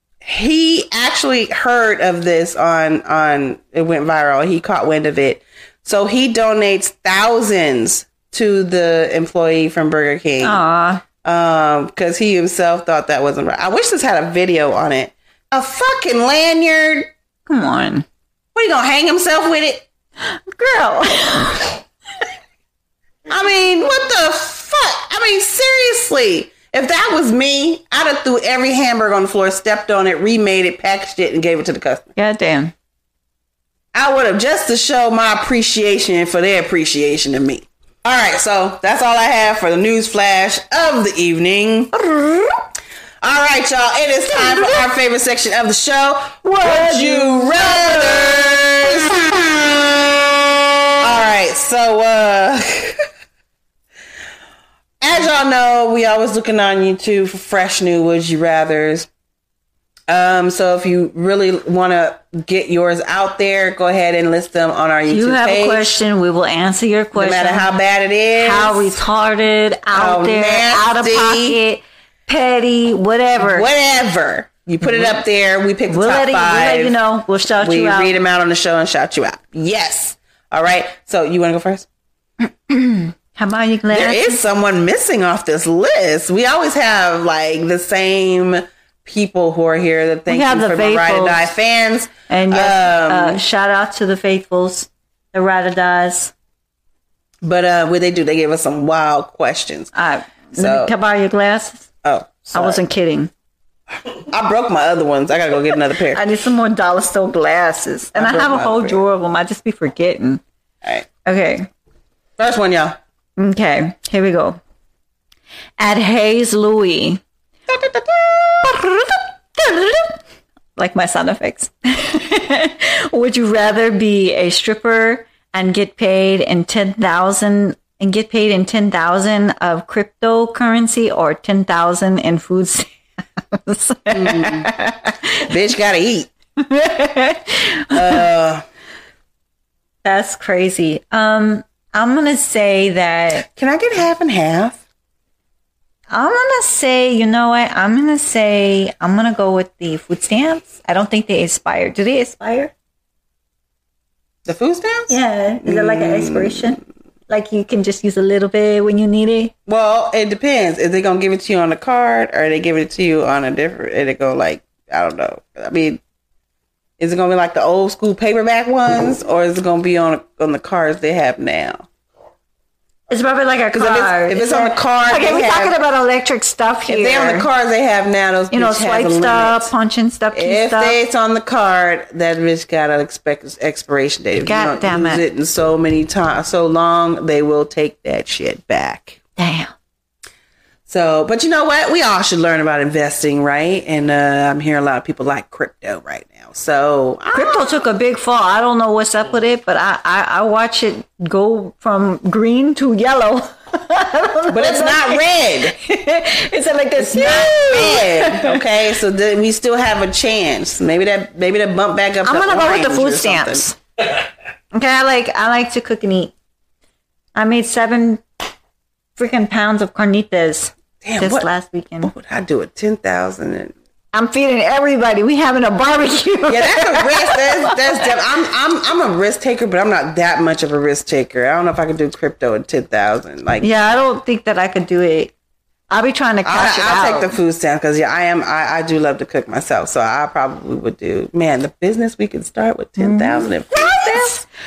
he actually heard of this on on it went viral. He caught wind of it, so he donates thousands to the employee from Burger King Aw. um because he himself thought that wasn't right. I wish this had a video on it. A fucking lanyard. Come on. What are you gonna hang himself with it? Girl. I mean, what the fuck? I mean, seriously. If that was me, I'd have threw every hamburger on the floor, stepped on it, remade it, packaged it, and gave it to the customer. Goddamn. I would have just to show my appreciation for their appreciation to me. All right, so that's all I have for the news flash of the evening. All right, y'all, it is time for our favorite section of the show. Would you rather? All right, so uh. As y'all know, we always looking on YouTube for fresh new would you rather's. Um, so if you really want to get yours out there, go ahead and list them on our YouTube You have page. a question, we will answer your no question. matter how bad it is, how retarded, out How there, out of nasty. pocket, petty, whatever. whatever you put it up there, we pick the we'll, top let it, we'll five. let you know. We'll shout we you out. read them out on the show and shout you out. Yes. All right. So you want to go first? How about you, There Glenn? is someone missing off this list. We always have like the same people who are here that thank We have you the for my Ride or faithfuls. Die fans. And yes, Um, uh, shout out to the faithfuls, the ride or dies. But uh, what they do, they give us some wild questions. All right. let So- me come borrow your glasses. Oh, sorry. I wasn't kidding. I broke my other ones. I gotta go get another pair. I need some more dollar store glasses, and I I, broke have a my whole other drawer of them. I just be forgetting. All right, Okay, first one, y'all. okay, here we go. At Hayes Louis, like my sound effects. Would you rather be a stripper and get paid in ten thousand and get paid in ten thousand of cryptocurrency or ten thousand in food stamps? Bitch, gotta eat. Uh, That's crazy. Um, I'm gonna say that Can I get half and half? I'm gonna say, you know what? I'm gonna say I'm gonna go with the food stamps. I don't think they expire. Do they expire? The food stamps? Yeah, is it like an expiration? Mm. Like you can just use a little bit when you need it. Well, it depends. Is they gonna give it to you on a card, or are they giving it to you on a different? And it go like I don't know. I mean, is it gonna be like the old school paperback ones, or is it gonna be on on the cards they have now? It's probably like a 'Cause if it's- card. if it's on the card, okay, they we're have- talking about electric stuff here. If they're on the cards they have now, those you know, bitch has swipe a limit. stuff, punching stuff, key If stuff. they, it's on the card, that bitch got an expect expiration date. If God you don't damn use it. it in so many times, so long, they will take that shit back. Damn. So, but you know what? We all should learn about investing, right? And uh, I'm hearing a lot of people like crypto right now. So, I- Crypto took a big fall. I don't know what's up with it, but I I, I watch it go from green to yellow. but it's not red. it's like this. Red. Okay, so then we still have a chance. Maybe that maybe that bump back up. I'm to gonna go with the orange food or something. stamps. okay, I like I like to cook and eat. I made seven freaking pounds of carnitas Damn, just what, last weekend. what would I do at ten thousand? And I'm feeding everybody. We having a barbecue. yeah, that's a risk. That's that's. Def- I'm I'm I'm a risk taker, but I'm not that much of a risk taker. I don't know if I can do crypto at ten thousand. Like, Yeah, I don't think that I could do it. I'll be trying to cash it I'll, out. I'll take the food stamp because yeah, I am. I, I do love to cook myself, so I probably would do. Man, the business we could start with ten thousand and food stamps.